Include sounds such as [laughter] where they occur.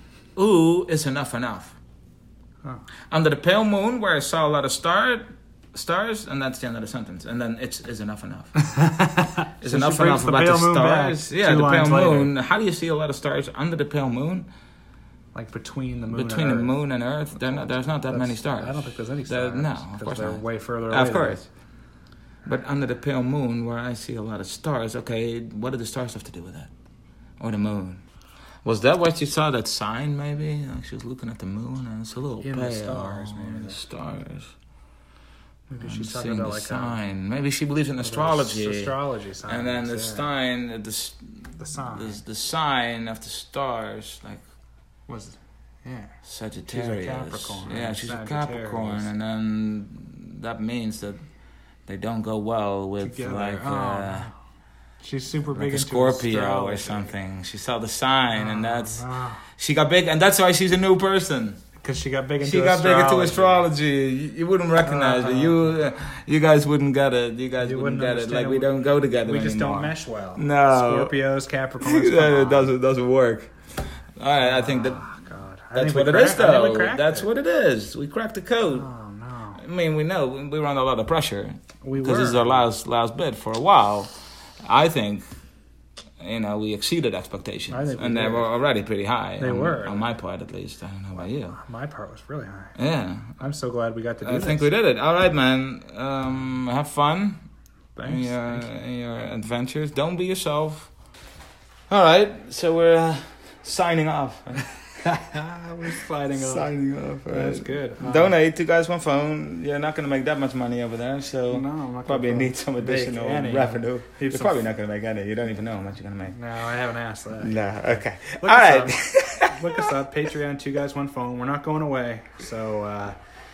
ooh is enough enough. Huh. Under the pale moon, where I saw a lot of star stars, and that's the end of the sentence. And then it's is enough [laughs] enough. is So enough she enough brings the about the pale moon back stars. Yeah, two the pale lines later. moon. How do you see a lot of stars under the pale moon? Like between the moon. Between and the Earth. moon and Earth, there not, there's not that many That's- stars. I don't think there's any There- stars. no, of because course they're not. way further away. Of than course. us. But under the pale moon, where I see a lot of stars, okay, what do the stars have to do with that? Or the moon? Was that why she saw that sign, maybe? Like she was looking at the moon and it's a little In the pale. stars, maybe. or The stars. Maybe She's she's talking seeing the about like a, sign. Maybe she believes in astrology. astrology sign. and then the yeah. sign, the, s- The sign the, the sign of the stars, like was, yeah. Sagittarius. Capricorn, Yeah, right? she's a Sagittarius. Capricorn, and then that means that they don't go well with Together. like Oh, uh, no. She's super big like a into Scorpio or astrology. Oh, something. She saw the sign, and that's Ah, she got big, and that's why she's a new person. 'cause she got big into She got big into astrology. You, you wouldn't recognize Uh-huh. it. You uh, you guys wouldn't get it. You guys You wouldn't, wouldn't get it. Like understand. we don't go together. We just anymore. don't mesh well. No. Scorpios, [laughs] Capricorns. come it on. doesn't doesn't work. All right, I think that Ah, God. I that's think we what it is, cracked- I think we though. cracked That's it. what it is. We cracked the code. Oh no. I mean, we know we were under a lot of pressure We were. because this is our last last bid for a while. I think you know we exceeded expectations, I think we and they did. were already pretty high. They on, were. on my part at least. I don't know about you. My part was really high. Yeah, I'm so glad we got to do I think we this. did it. All right, man. Um, have fun in Thanks. your, Thank in your adventures. Don't be yourself. All right, so we're uh, signing off. [laughs] you. [laughs] We're sliding off. off. That's good. Uh, Donate to guys one phone. You're not gonna make that much money over there, so No, I'm not gonna probably go need some make additional any. revenue. You're some- probably not gonna make any. You don't even know how much you're gonna make. No, I haven't asked that. No, okay. Look All us right. Up. Look us up. Patreon, two guys, one phone. We're not going away, so uh,